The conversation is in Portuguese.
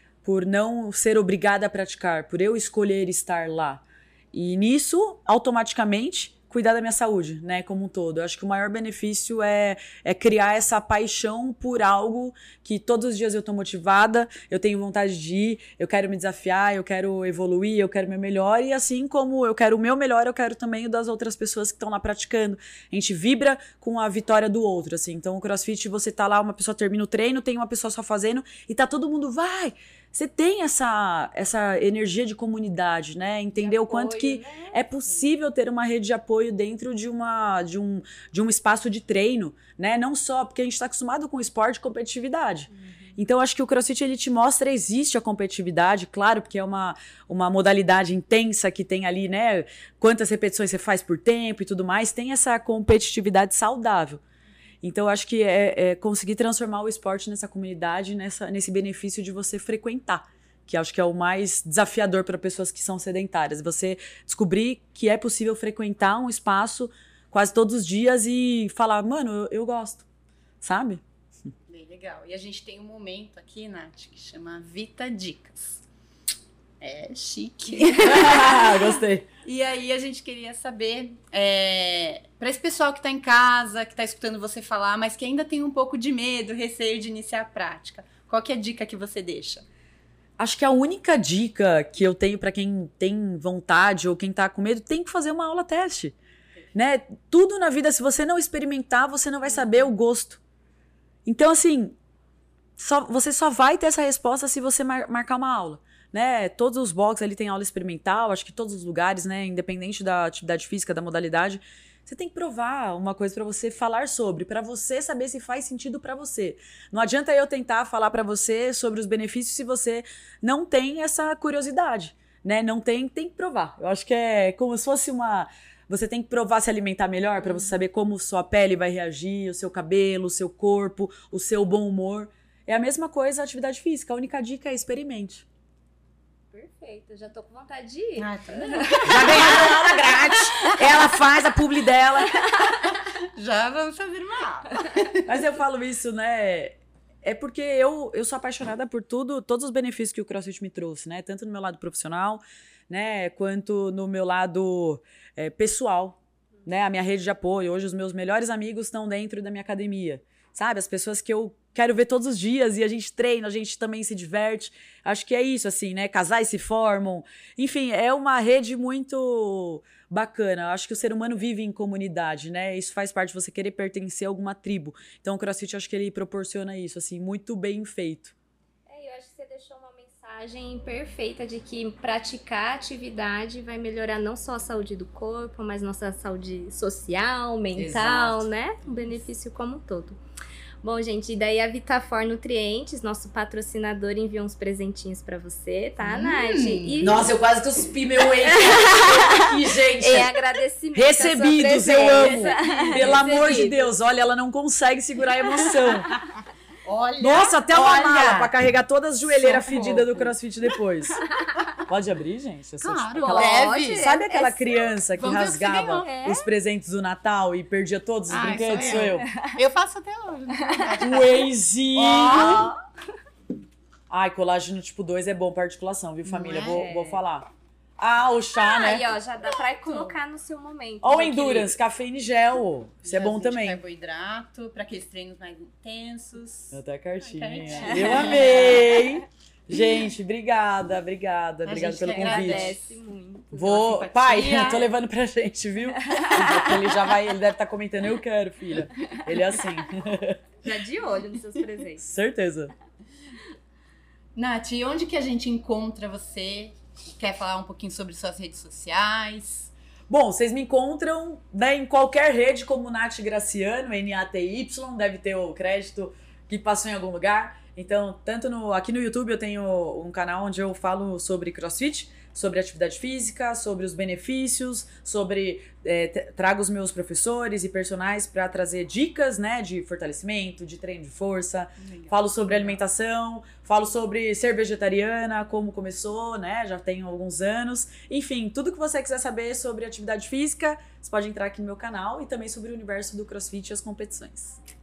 por não ser obrigada a praticar, por eu escolher estar lá. E nisso, automaticamente, cuidar da minha saúde, né, como um todo. Eu acho que o maior benefício é, é criar essa paixão por algo que todos os dias eu tô motivada, eu tenho vontade de ir, eu quero me desafiar, eu quero evoluir, eu quero meu melhor e assim como eu quero o meu melhor, eu quero também o das outras pessoas que estão lá praticando. A gente vibra com a vitória do outro, assim. Então o CrossFit você tá lá, uma pessoa termina o treino, tem uma pessoa só fazendo e tá todo mundo vai, você tem essa, essa energia de comunidade, né? Entender de o quanto que né? é possível ter uma rede de apoio dentro de, uma, de, um, de um espaço de treino, né? Não só porque a gente está acostumado com esporte e competitividade. Uhum. Então, acho que o CrossFit ele te mostra existe a competitividade, claro, porque é uma, uma modalidade intensa que tem ali, né? Quantas repetições você faz por tempo e tudo mais, tem essa competitividade saudável. Então, acho que é, é, conseguir transformar o esporte nessa comunidade, nessa, nesse benefício de você frequentar. Que acho que é o mais desafiador para pessoas que são sedentárias. Você descobrir que é possível frequentar um espaço quase todos os dias e falar, mano, eu, eu gosto. Sabe? Bem legal. E a gente tem um momento aqui, Nath, que chama Vita Dicas. É chique. Gostei. E aí a gente queria saber, é, para esse pessoal que está em casa, que está escutando você falar, mas que ainda tem um pouco de medo, receio de iniciar a prática, qual que é a dica que você deixa? Acho que a única dica que eu tenho para quem tem vontade ou quem está com medo, tem que fazer uma aula teste. Né? Tudo na vida, se você não experimentar, você não vai saber o gosto. Então, assim, só, você só vai ter essa resposta se você mar, marcar uma aula né? Todos os boxes ali tem aula experimental, acho que todos os lugares, né? Independente da atividade física, da modalidade. Você tem que provar uma coisa para você falar sobre, para você saber se faz sentido para você. Não adianta eu tentar falar para você sobre os benefícios se você não tem essa curiosidade, né? Não tem, tem que provar. Eu acho que é como se fosse uma você tem que provar se alimentar melhor para você saber como sua pele vai reagir, o seu cabelo, o seu corpo, o seu bom humor. É a mesma coisa a atividade física. A única dica é experimente. Perfeito, já tô com vontade de ir. Ah, tá. Já ganhou a aula grátis. Ela faz a publi dela. Já vamos fazer uma Mas eu falo isso, né? É porque eu, eu sou apaixonada por tudo, todos os benefícios que o CrossFit me trouxe, né? Tanto no meu lado profissional, né? Quanto no meu lado é, pessoal, né? A minha rede de apoio. Hoje os meus melhores amigos estão dentro da minha academia sabe? As pessoas que eu quero ver todos os dias e a gente treina, a gente também se diverte. Acho que é isso, assim, né? Casais se formam. Enfim, é uma rede muito bacana. Acho que o ser humano vive em comunidade, né? Isso faz parte de você querer pertencer a alguma tribo. Então o CrossFit, acho que ele proporciona isso, assim, muito bem feito. É, eu acho que você deixou uma mensagem perfeita de que praticar atividade vai melhorar não só a saúde do corpo, mas nossa saúde social, mental, Exato. né? Um benefício como um todo. Bom, gente, e daí a Vitafor Nutrientes, nosso patrocinador, enviou uns presentinhos para você, tá, hum. Nath? E... Nossa, eu quase cuspi meu whey aqui, gente. É agradecimento. Recebidos, eu amo. Pelo amor de Deus, olha, ela não consegue segurar a emoção. Olha, Nossa, até uma olha. mala pra carregar todas as joelheiras fedidas do crossfit depois. Pode abrir, gente? Eu claro, tipo aquela... Deve. Sabe aquela é criança que rasgava é? os presentes do Natal e perdia todos os Ai, brinquedos? Sou eu. eu. faço até hoje. O Wayzinho. Oh. Ai, colágeno tipo 2 é bom pra articulação, viu, família? É. Vou, vou falar. Ah, o chá, ah, né? Aí, ó, já dá pra colocar no seu momento. Ó, o Endurance, cafeína e gel. Isso é bom também. Carboidrato, pra aqueles treinos mais intensos. Até a cartinha. cartinha. Eu amei! Gente, obrigada, obrigada, a obrigada pelo convite. Agradece muito. Vou, pai, tô levando pra gente, viu? ele já vai, ele deve estar tá comentando, eu quero, filha. Ele é assim. Já de olho nos seus presentes. Certeza. Nath, onde que a gente encontra você? Quer falar um pouquinho sobre suas redes sociais? Bom, vocês me encontram né, em qualquer rede como Nath Graciano, N-A-T-Y, deve ter o crédito que passou em algum lugar. Então, tanto no, aqui no YouTube eu tenho um canal onde eu falo sobre CrossFit, sobre atividade física, sobre os benefícios, sobre é, trago os meus professores e personagens para trazer dicas, né, de fortalecimento, de treino de força. Legal. Falo sobre alimentação, falo sobre ser vegetariana, como começou, né, já tenho alguns anos. Enfim, tudo que você quiser saber sobre atividade física, você pode entrar aqui no meu canal e também sobre o universo do CrossFit e as competições.